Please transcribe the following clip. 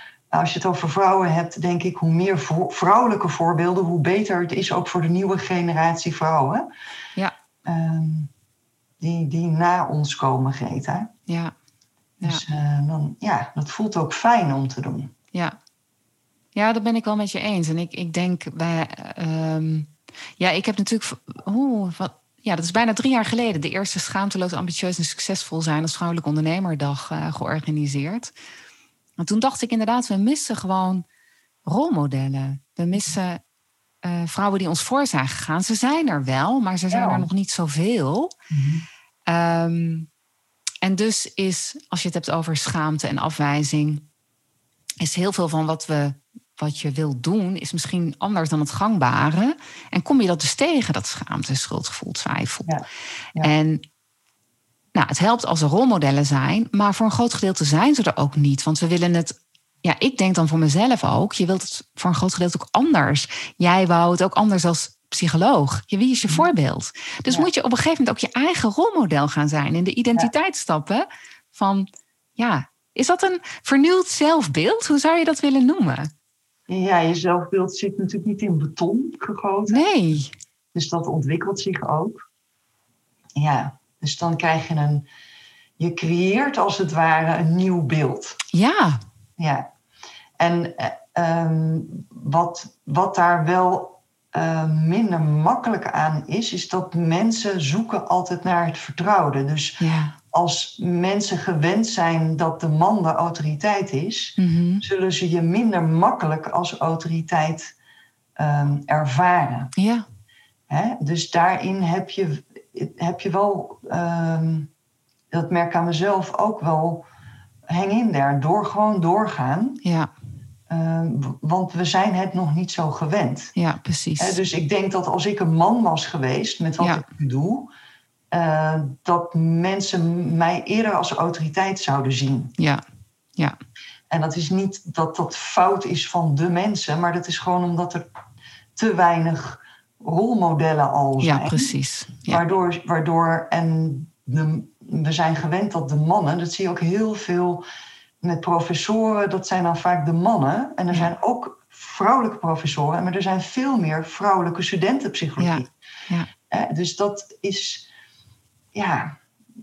als je het over vrouwen hebt, denk ik, hoe meer vrouwelijke voorbeelden, hoe beter het is ook voor de nieuwe generatie vrouwen. Ja. Ehm, die, die na ons komen, Greta. ja, Ja. Dus eh, dan, ja, dat voelt ook fijn om te doen. ja. Ja, dat ben ik wel met je eens. En ik, ik denk bij. ehm, ja, ik heb natuurlijk. Oeh, wat, ja, dat is bijna drie jaar geleden. De eerste schaamteloos, ambitieus en succesvol zijn als Vrouwelijk Ondernemerdag eh, georganiseerd. En toen dacht ik inderdaad, we missen gewoon rolmodellen. We missen eh, vrouwen die ons voor zijn gegaan. Ze zijn er wel, maar ze zijn Ja. er nog niet zoveel. Ehm, en dus is, als je het hebt over schaamte en afwijzing, is heel veel van wat, we, wat je wilt doen, is misschien anders dan het gangbare. En kom je dat dus tegen, dat schaamte, schuldgevoel, twijfel. Ja, ja. En nou, het helpt als er rolmodellen zijn, maar voor een groot gedeelte zijn ze er ook niet. Want we willen het, ja, ik denk dan voor mezelf ook, je wilt het voor een groot gedeelte ook anders. Jij wou het ook anders als psycholoog? Ja, wie is je voorbeeld? Dus Ja. moet je op een gegeven moment ook je eigen rolmodel gaan zijn in de identiteit stappen van, ja, is dat een vernieuwd zelfbeeld? Hoe zou je dat willen noemen? Ja, je zelfbeeld zit natuurlijk niet in beton gegoten. Nee. Dus dat ontwikkelt zich ook. Ja, dus dan krijg je een. Je creëert als het ware een nieuw beeld. Ja, Ja. En eh, ehm, wat, wat daar wel eh, minder makkelijk aan is, is dat mensen zoeken altijd naar het vertrouwde. Dus ja. Als mensen gewend zijn dat de man de autoriteit is, Mhm. zullen ze je minder makkelijk als autoriteit ehm, ervaren. Ja, Hè? Dus daarin heb je, heb je wel, ehm, dat merk ik aan mezelf ook wel, hang in daar, door gewoon doorgaan. ja, Ehm, want we zijn het nog niet zo gewend. ja, precies. Hè, dus ik denk dat als ik een man was geweest met wat Ja. ik nu doe, eh, dat mensen mij eerder als autoriteit zouden zien. Ja, En dat is niet dat dat fout is van de mensen, maar dat is gewoon omdat er te weinig rolmodellen al zijn. ja, precies. Ja, Waardoor, waardoor en de, we zijn gewend dat de mannen, dat zie je ook heel veel met professoren, dat zijn dan vaak de mannen. En er Ja. zijn ook vrouwelijke professoren, maar er zijn veel meer vrouwelijke studenten psychologie. Ja, Eh, dus dat is, ja,